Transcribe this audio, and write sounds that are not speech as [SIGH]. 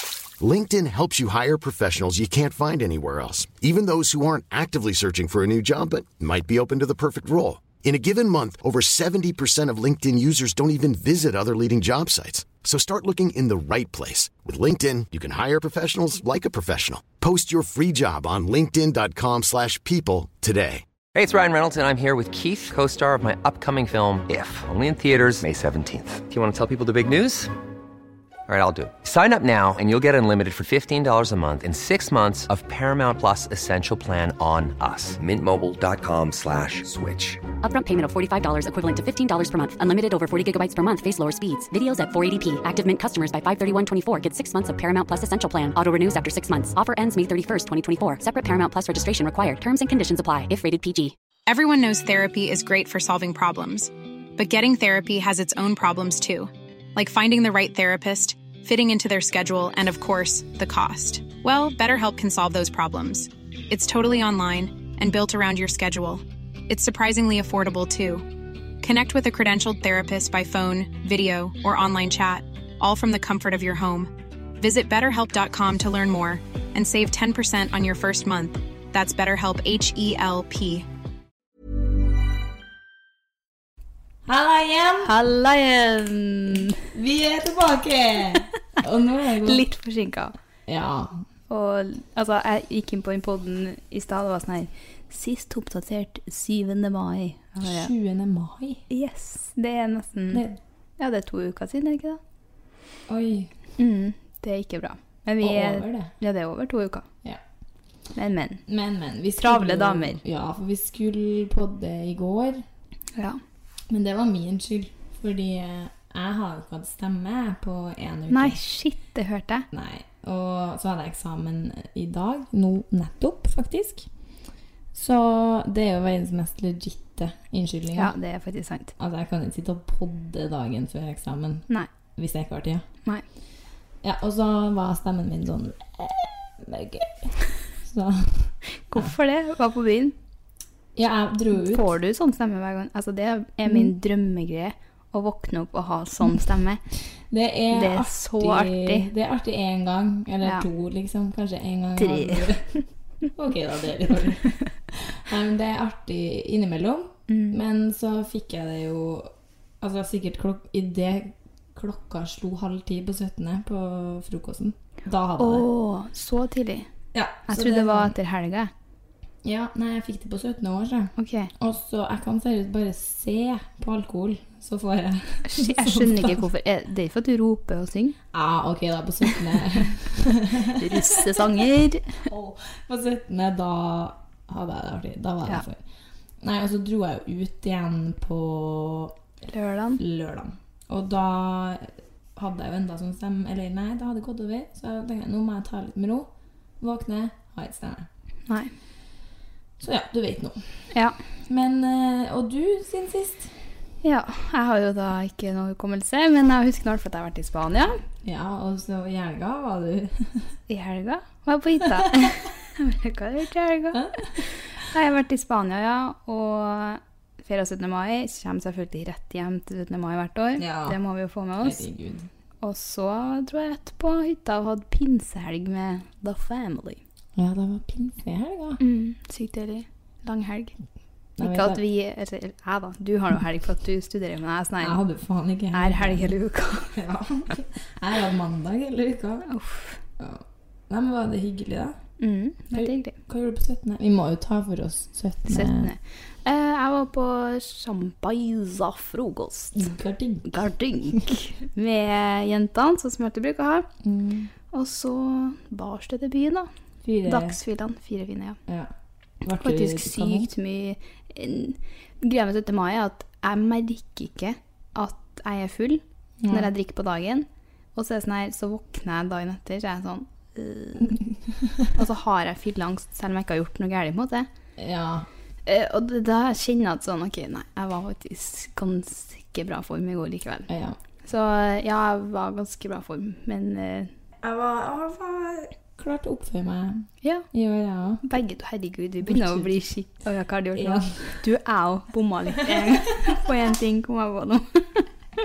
LinkedIn helps you hire professionals you can't find anywhere else, even those who aren't actively searching for a new job but might be open to the perfect role. In a given month, over 70% of LinkedIn users don't even visit other leading job sites. So start looking in the right place. With LinkedIn, you can hire professionals like a professional. Post your free job on linkedin.com/people slash people today. Hey, it's Ryan Reynolds, and I'm here with Keith, co star of my upcoming film, If, only in theaters, May 17th. Do you want to tell people the big news? All right, I'll do it. Sign up now and you'll get unlimited for $15 a month in six months of Paramount Plus Essential Plan on us. Mintmobile.com slash switch. Upfront payment of $45 equivalent to $15 per month. Unlimited over 40 gigabytes per month. Face lower speeds. Videos at 480p. Active Mint customers by 531.24 get six months of Paramount Plus Essential Plan. Auto renews after six months. Offer ends May 31st, 2024. Separate Paramount Plus registration required. Terms and conditions apply if rated PG. Everyone knows therapy is great for solving problems, but getting therapy has its own problems too, like finding the right therapist, fitting into their schedule, and of course, the cost. Well, BetterHelp can solve those problems. It's totally online and built around your schedule. It's surprisingly affordable too. Connect with a credentialed therapist by phone, video, or online chat, all from the comfort of your home. Visit betterhelp.com to learn more and save 10% on your first month. That's BetterHelp, H E L P. Halla igjen! Halla igjen! Vi er tilbake! Og nå er [LAUGHS] det Litt forsinka. Ja. Og altså, jeg gikk inn på den podden i stad og var sånn her Sist oppdatert 7. mai. Og jeg, 20. mai. yes, det er nesten Det- Ja, det er to uker siden, er det ikke det? Oi. Mm, det er ikke bra. Men vi Og er over det. Ja, det er over to uker. Ja. Men, men. Men, men. Vi Travle damer. Ja, for vi skulle podde i går. Ja. Men det var min skyld. Fordi eh, jeg har jo ikke hatt stemme på en uke. Nei, shit, det hørte jeg. Nei. Og så hadde jeg eksamen i dag. Nå nettopp, faktisk. Så det er jo verdens mest legitte unnskyldning. Ja, det er faktisk sant. Altså, jeg kan ikke sitte og podde dagen før eksamen Nei. hvis jeg ikke har tida. Nei. Ja, og så var stemmen min sånn eh, mørk. Så Hvorfor det? Var på byen. ja, jeg dro ut. Får du sånn stemme hver gang? Altså, det er min drømmegreie. Å våkne opp og ha sånn stemme. Det er, Det er artig. så artig. Det er artig én gang, eller Ja. to, liksom. Kanskje én gang. i Tre. [LAUGHS] halvåret. ok, da. Det er litt dårlig. Nei, men det er artig innimellom. Mm. Men så fikk jeg det jo Altså sikkert klok idet klokka slo halv ti på 17. på frokosten. Da hadde Å, jeg så tidlig. det. Ja, Jeg så trodde det var sånn- etter helga. jeg. Ja, nei, jeg fikk det på 17. år, så. Ok. Og så jeg kan seriøst bare se på alkohol, så får jeg Shit, Jeg skjønner ikke hvorfor. Er det er ikke for at du roper og synger. Ja, ok, da. På 17. Russesanger. Åh, på 17. da hadde jeg det artig. Da var jeg Ja. der før. Nei, og så dro jeg jo ut igjen på Lørdagen. lørdag. Og da hadde jeg jo enda sånn stemme Eller nei, det hadde gått over. Så jeg tenkte nå må jeg ta litt med ro. Våkne, ha et stemme. Nei. Så ja, du vet nå. Ja. Men eh, Og du, siden sist? ja. Jeg har jo da ikke noe hukommelse, men jeg husker nå i hvert fall at jeg har vært i Spania Ja, og så i helga var du i helga. Var jeg på hytta. [LAUGHS] Jeg vet ikke Hva har jeg gjort i helga? Jeg har vært i Spania, ja. Og feira 17. mai. Kommer selvfølgelig rett hjem til 17. mai hvert år. Ja. Det må vi jo få med [LAUGHS] oss. Herregud. Og så tror jeg rett på hytta og hadde pinsehelg med The Family. Ja, det var pinse i helga. Mm, sykt deilig. Lang helg. Jeg vet Ikke at det. vi eller, Jeg, da. Du har jo helg for at du studerer, men jeg er sånn Jeg her, hadde faen ikke er helg hele uka. [LAUGHS] Ja. Jeg hadde mandag hele uka. Uff. Ja. Nei, men var det hyggelig, da? Mm, det er hyggelig. Hva gjorde du på 17.? Vi må jo ta for oss 17. 17. Eh, jeg var på champaisa frokost. Garding. Gardink. Med jentene, sånn som jeg alltid bruker å ha. Mm. Og så bars det til byen, da. Fire. Dagsfyllene. Fire fine, ja. Ja. Ble du Faktisk kanon? sykt mye en- Greia med 17. mai er at jeg merker ikke at jeg er full når jeg drikker på dagen. Og så, er det sånn her, så våkner jeg dagen etter, så er jeg sånn øh. Og så har jeg fylleangst, selv om jeg ikke har gjort noe galt. på en måte. Ja. Eh, Og det- da kjenner jeg at sånn Ok, nei, jeg var faktisk ganske bra form i går likevel. ja. Så ja, jeg var ganske bra form, men eh, Jeg var, jeg var klart å oppføre meg Ja, i år, jeg òg. begge to. Herregud, vi begynner å bli skikkelig Å, ja, hva har de gjort nå? Ja. Du, jeg òg bomma litt en gang på én ting. Kom jeg på nå. [LAUGHS]